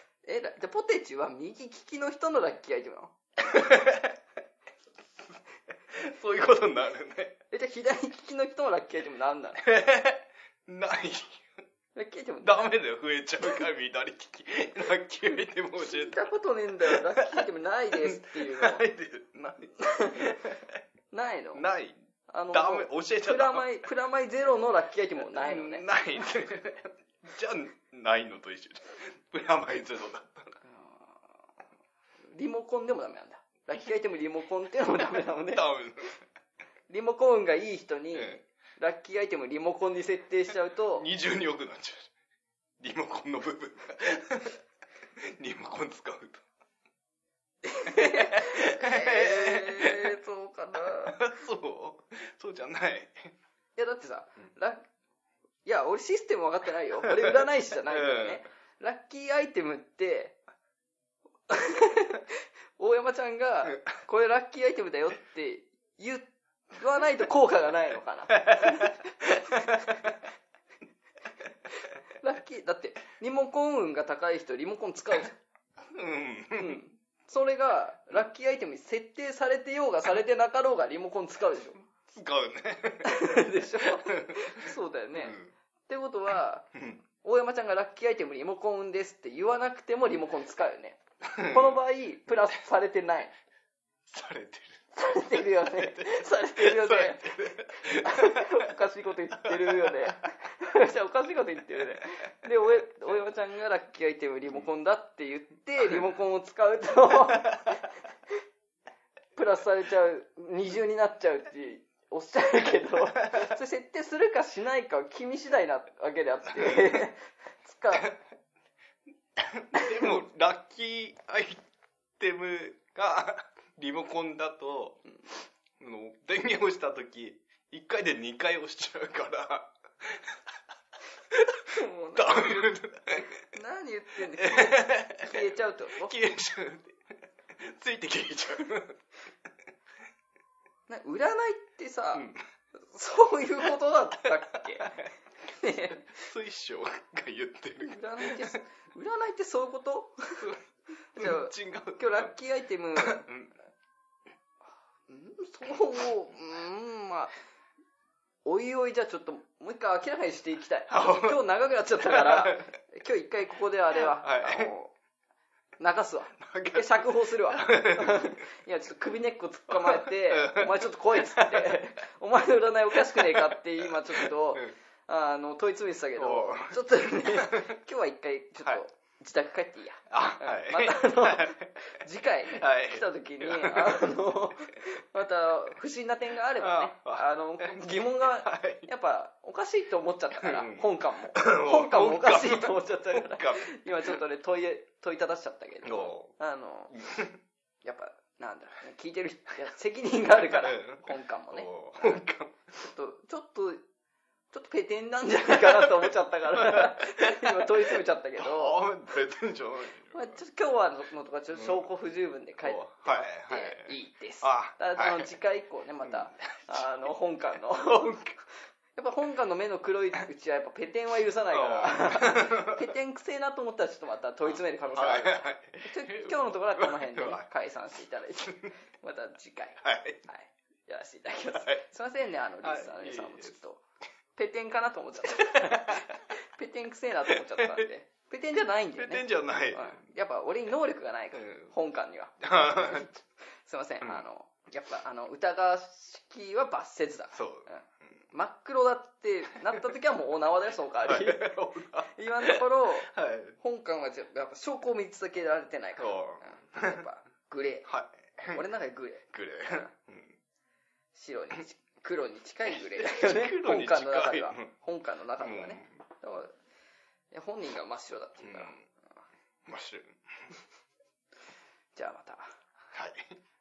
えら、じゃあポテチは右利きの人のラッキーアイテムなのそういうことになるね え、じゃあ左利きの人のラッキーアイテムなんなのないラッキーアイテムダメだよ増えちゃうから左利きラッキーアイテム教え聞いてたことねえんだよ。ラッキーアイテムないですっていうなの。いでなないのいないあの、ダメ教えちゃプダラメマイ、プラマイゼロのラッキーアイテムもないのね。ないねじゃあないのと一緒じゃんプラマイゼロだリモコンでもダメなんだ。ラッキーアイテムリモコンっていうのもダメなのねダ。メリモコンがいい人に、えラッキーアイテムリモコンに設定しちゃうと、二重に良くなっちゃうリモコンの部分がリモコン使うとえー、 そうかな。そうそうじゃないいや、だってさ、ラいや、俺システム分かってないよ。俺占い師じゃないからね。ラッキーアイテムって、 大山ちゃんが、これラッキーアイテムだよって言言わないと効果がないのかな。ラッキー、だって、リモコン運が高い人、リモコン使うじうゃん。うんん。それが、ラッキーアイテムに設定されてようがされてなかろうがリモコン使うでし使うょ。 でしょそうだよね。ねってことは、うんうん大山ちゃんがラッキーアイテムリモコンですって言わなくてもリモコン使うよね。この場合、プラスされてない。されてるされてるよね。されてるよねさ。れてる おかしいこと言ってるよね。 じゃあおかしいこと言ってるね。で、おえ大山ちゃんがラッキーアイテムリモコンだって言って、リモコンを使うと、 プラスされちゃう、二重になっちゃうっておっしゃるけ ど、それ設定するかしないかは君次第なわけであって、 使う。でもラッキーアイテムがリモコンだと、あの電源をした時1回で2回押しちゃうからもうダメ何言ってんだよ消えちゃうと 消えちゃうついて消えちゃうな占いってさ、うんそういうことだったっ け、ねえ水晶が言ってる占いって占いってそういうことうんじゃあ違う今日ラッキーアイテムうんうんそううんまあおいおいじゃあちょっともう一回明らかにしていきたいあ今日長くなっちゃったから 今日一回ここであれは、はいあの流すわなん一回か釈放する わ。いや、ちょっと首根っこ突っ込まれて、お前ちょっと来いっつって、お前の占いおかしくねえかって今ちょっと、あの、問い詰めてたけどおう、ちょっとね、今日は一回ちょっはいと自宅帰っていいや。あはいまたあのはい次回はい来た時 に、あの、また不審な点があればね、ああの、疑問が、はいやっぱおかしいと思っちゃったからうん、本 館も。ん本館もおかしいと思っちゃったかなんら、か今ちょっとね、問い、問いただしちゃったけど。どあの、やっぱ、なんだろうね、聞いてる人、いや責任があるからうん、本館もうね。お本館ちょっと、ちょっと、ちょっとペテンなんじゃないかなと思っちゃったから、 今問い詰めちゃった けど、あ別にじゃないまあ、ちょっと今日はのとかちょっと証拠不十分で帰っはいはていいいです。あだからあはのい次回以降ね、また、あ の、本館の、本館やっぱ本館の目の黒いうちはやっぱペテンは許さないから、ペテンくせえなと思ったらちょっとまた問い詰める可能性があはるいかはら。ちょ今日のところはこの辺でね、はい解散していただいて、また次回、いはい、やらせていただきます。はいすいませんね、あの、リスナーの皆さんはもいちょっと、ペテンかなと思っちゃっ た。ペテンくせえなと思っちゃったんで、ペテンじゃないんだよペテンね。じゃないうん、やっぱ俺に能力がないから、うん本館には。 はいすいません、うんあの、やっぱあの、疑わしきは罰せずだ。そう真っ黒だってなった時はもうお縄だよ、そうかはわいり。 今のところ、 はい本館はちょやっぱ証拠を見つけられてないから、そううんやっぱグレはいー。俺の中でグレー。くれ白 にち黒に近いグレーだよね黒本に近い館の中ではうん本館の中うんではね、だからいや本人が真っ白だってう言うんから、面白いじゃあまたはい